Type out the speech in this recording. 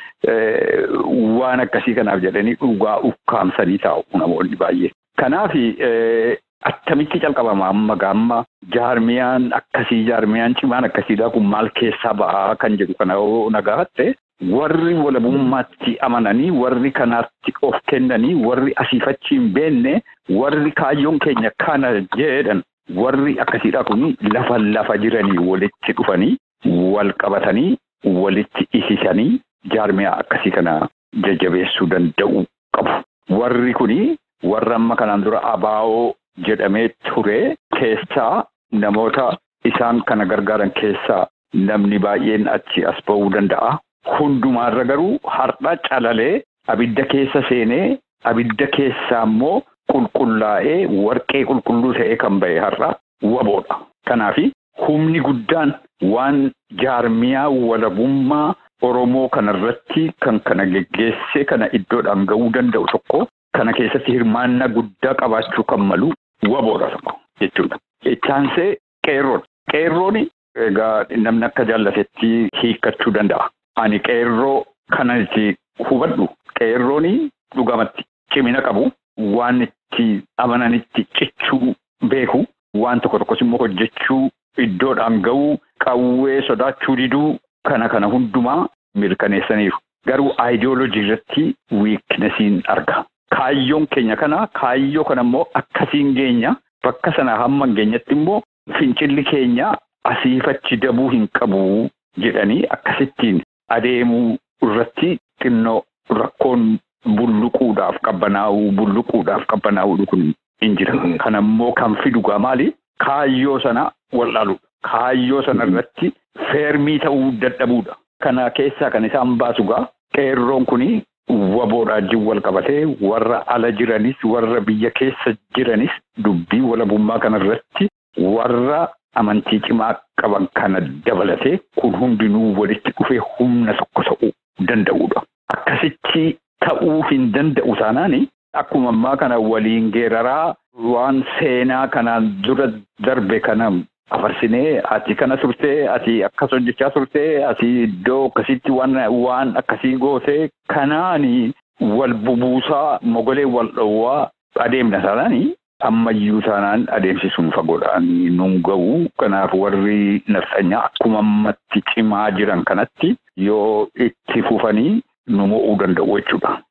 waan akkasii kanaaf jedhanii dhugaa ukkaamsanii taa'u namoonni baay'ee. Kanaaf attamitti calqabama amma gaamma jaarmiyaan akkasii jaarmiyaan cimaan akkasiidhaa kun maal keessaa ba'aa kan jedhu kana nagaatte warri walabummaatti amananii warri kanaatti of kennanii warri asiifachi hin beenne warri kaayyoon keenya kana jedhan warri akkasiidhaa kun lafa lafa jiranii walitti dhufanii wal qabatanii walitti isisanii jaarmiyaa akkasii kana jajjabeessuu danda'u qabu. Warri kuni warra amma kanaan dura abaa'oo jedhamee ture keessaa namoota isaan kana gargaaran keessaa namni baay'een achi as ba'uu danda'a. Hundumaarra garuu har'a calalee abidda keessa seenee abidda keessaa immoo qulqullaa'ee warqee qulqulluu ta'ee kan ba'e har'a waboodha. Kanaaf humni guddaan waan jaarmiyaa walabummaa Oromoo kanarratti kan kana geggeessee kana iddoodhaan ga'uu danda'u tokko kana keessatti hirmaannaa guddaa qabaachuu kan malu waboodha tokko jechuudha. Ittaansee qeerroodha. Qeerroon egaa namni akka jaallatetti hiikkachuu danda'a. Ani qeerroo kanatti hubadhu qeerroon dhugamatti cimina qabu waan amananitti cichuu beeku waan tokko tokkos immoo hojjechuu iddoodhaan ga'uu qawwee sodaachuu diduu kana kana hundumaa mirkaneessaniiru. Garuu aayidiyoolojii irratti wiiknesiin arga. Kaayyoon keenya kana kaayyoo kana immoo akkasiin geenya bakka sana hamma geenyatti immoo fincilli keenya asiifachi dabuu hin qabu jedhanii akkasittiin adeemuu irratti xinnoo rakkoon bulluquudhaaf qabbanaa'uu bulluquudhaaf qabbanaa'uu kun hin jira. Kana immoo kan fidu gaa maali? Kaayyoo sana wal'aaluudha. Kaayyoo sana irratti feermii ta'uu dadhabuudha. Kana keessaa kan isaan baasu gaa qeerroon kuni waboodhaajin wal qabatee warra ala jiranis warra biyya keessa jiranis dubbii walabummaa kanarratti warra amantii cimaa qaban kana dabalatee kun hundinuu walitti dhufee humna tokko ta'uu danda'uudha. Akkasitti ta'uu hin danda'u taanaani akkuma ammaa kana waliin geeraraa waan seenaa kanaan dura darbe kana afarsinee ati kana turtee ati akkas hojjechaa turtee ati iddoo akkasitti waan waan akkasii gootee kanaani wal bubuusaa mogolee wal dhowwaa adeemna taanaani ammayyuu taanaan adeemsisuun fagoodhaan nun ga'u. Kanaaf warri nafxanyaa akkuma ammatti cimaa jiran kanatti yoo itti fufanii nu mo'uu danda'u jechuudha.